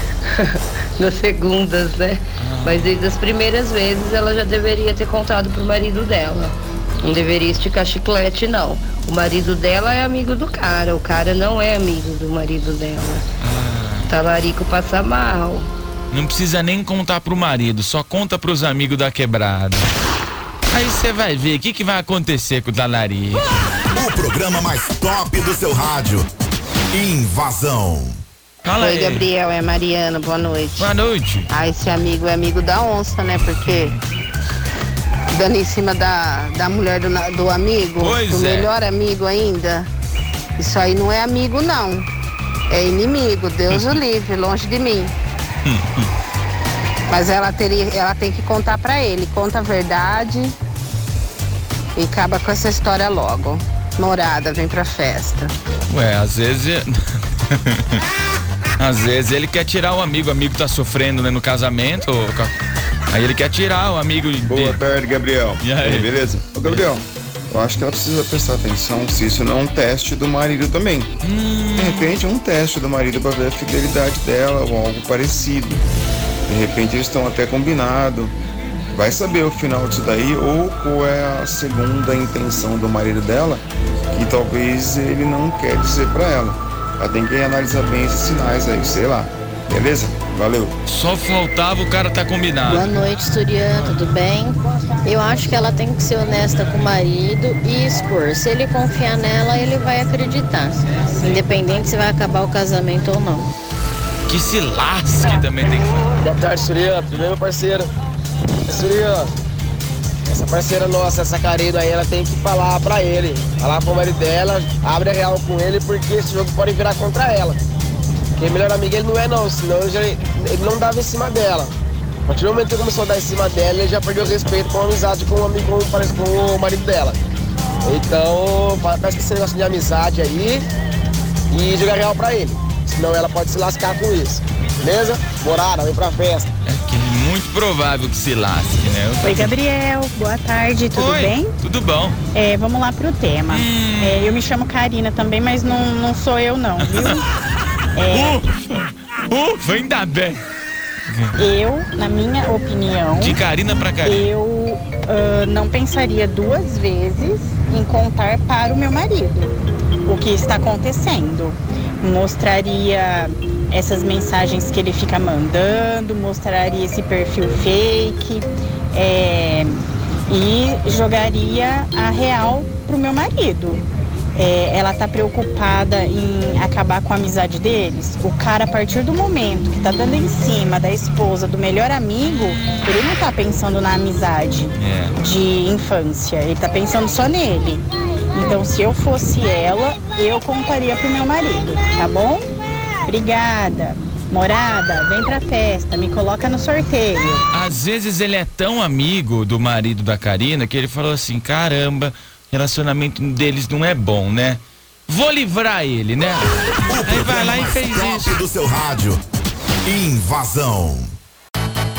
Nas segundas, né? Mas desde as primeiras vezes ela já deveria ter contado pro marido dela. Não deveria esticar chiclete, não. O marido dela é amigo do cara, o cara não é amigo do marido dela. Talarico passa mal. Não precisa nem contar pro marido, só conta pros amigos da quebrada. Aí você vai ver o que, que vai acontecer com o talarico. O programa mais top do seu rádio. Invasão. Fala Oi, aí. Gabriel, é Mariana, boa noite. Boa noite. Ah, esse amigo é amigo da onça, né? Porque dando em cima da, da mulher do, do amigo, Pois do é. melhor amigo ainda. Isso aí não é amigo, não. É inimigo, Deus o livre, longe de mim. Mas ela, teria, ela tem que contar pra ele, conta a verdade e acaba com essa história logo. Morada, vem pra festa. Ué, às vezes. às vezes ele quer tirar o amigo, o amigo tá sofrendo né, no casamento. ou Aí ele quer tirar o amigo de. Boa tarde, Gabriel. E aí? beleza? Ô, Gabriel, eu acho que ela precisa prestar atenção se isso não é um teste do marido também. De repente é um teste do marido para ver a fidelidade dela ou algo parecido. De repente eles estão até combinado. Vai saber o final disso daí ou qual é a segunda intenção do marido dela que talvez ele não quer dizer para ela. Ela tem que analisar bem esses sinais aí, sei lá. Beleza? Valeu. Só faltava o cara tá combinado. Boa noite, Turian, tudo bem? Eu acho que ela tem que ser honesta com o marido e expor. Se ele confiar nela, ele vai acreditar. Independente se vai acabar o casamento ou não. Que se lasque também tem que. Boa tarde, Surya. Tudo bem, meu parceiro? Surya, essa parceira nossa, essa querida aí, ela tem que falar pra ele. Falar pro marido dela, abre a real com ele, porque esse jogo pode virar contra ela. Porque melhor amigo ele não é não, senão ele, já- ele não dava em cima dela. A partir do momento que ele começou a dar em cima dela, ele já perdeu respeito com a amizade com o amigo, com, com o marido dela. Então, pa- parece que esse negócio de amizade aí e jogar real pra ele. Senão ela pode se lascar com isso. Beleza? Morada, vem pra festa. Que é muito provável que se lasque, né? Eu Oi, Gabriel. Boa tarde, tudo Oi, bem? Tudo bom. É, vamos lá pro tema. É, eu me chamo Karina também, mas não, não sou eu não, viu? É, Ufa, ainda bem. eu, na minha opinião, De Karina pra Karina. eu ah, não pensaria duas vezes em contar para o meu marido o que está acontecendo. Mostraria essas mensagens que ele fica mandando, mostraria esse perfil fake é, e jogaria a real pro meu marido. É, ela tá preocupada em acabar com a amizade deles. O cara, a partir do momento que tá dando em cima da esposa do melhor amigo, ele não tá pensando na amizade É. de infância, ele tá pensando só nele. Então, se eu fosse ela, eu contaria pro meu marido, tá bom? Obrigada. Morada, vem pra festa, me coloca no sorteio. Às vezes ele é tão amigo do marido da Karina que ele falou assim: caramba, relacionamento deles não é bom, né? Vou livrar ele, né? Aí vai lá e fez isso. do seu rádio. Invasão.